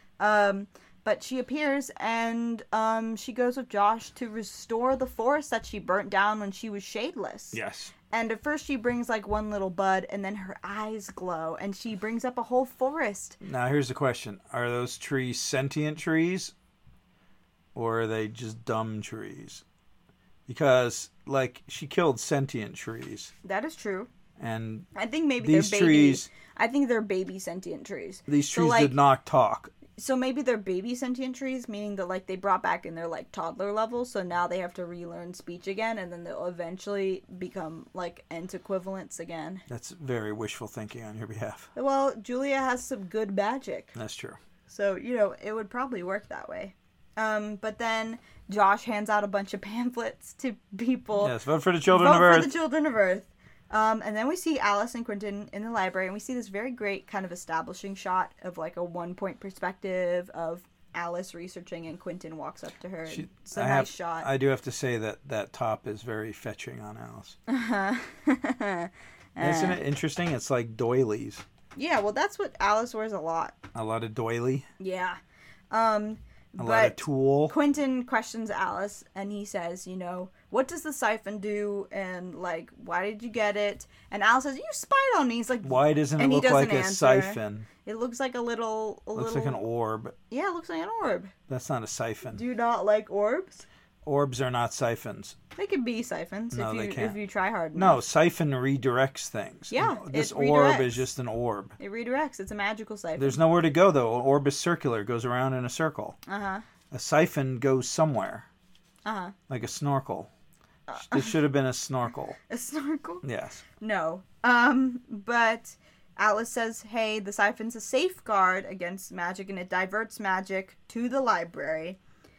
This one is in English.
Um, but she appears, and um, she goes with Josh to restore the forest that she burnt down when she was shadeless. Yes. And at first, she brings like one little bud, and then her eyes glow, and she brings up a whole forest. Now, here's the question Are those trees sentient trees? Or are they just dumb trees? Because, like, she killed sentient trees. That is true. And I think maybe These they're baby. trees- I think they're baby sentient trees. these So, trees like- did not talk. So maybe they're baby sentient trees, meaning that like they brought back in their like toddler level. So now they have to relearn speech again, and then they'll eventually become like ant equivalents again. That's very wishful thinking on your behalf. Well, Julia has some good magic. That's true. So, you know, it would probably work that way. Um, but then Josh hands out a bunch of pamphlets to people. Yes, vote for the children Vote of for Earth. the children of Earth. Um, and then we see Alice and Quentin in the library, and we see this very great kind of establishing shot of like a one point perspective of Alice researching, and Quentin walks up to her. She- and it's I a nice have- shot. I do have to say that that top is very fetching on Alice. Uh, Isn't it interesting? It's like doilies. yeah, well, that's what Alice wears a lot. A lot of doily, Yeah. Um, a lot of but tulle. Quentin questions Alice and he says, you know, what does the siphon do? And like, why did you get it? And Alice says, you spied on me. He's like, Why doesn't it and he look doesn't like a answer. siphon? It looks like a little, a Looks little, like an orb. yeah, it looks like an orb. That's not a siphon. Do you not like orbs? Orbs are not siphons. They could be siphons No, if you they can't. if you try hard enough. No, siphon redirects things. Yeah, And this it orb is redirects. just an orb. It redirects. It's a magical siphon. There's nowhere to go though. An orb is circular, it goes around in a circle. Uh huh. A siphon goes somewhere, Uh huh. like a snorkel. Uh. It should have been a snorkel. A snorkel? Yes. No. Um, but Alice says, hey, the siphon's a safeguard against magic and it diverts magic to the library.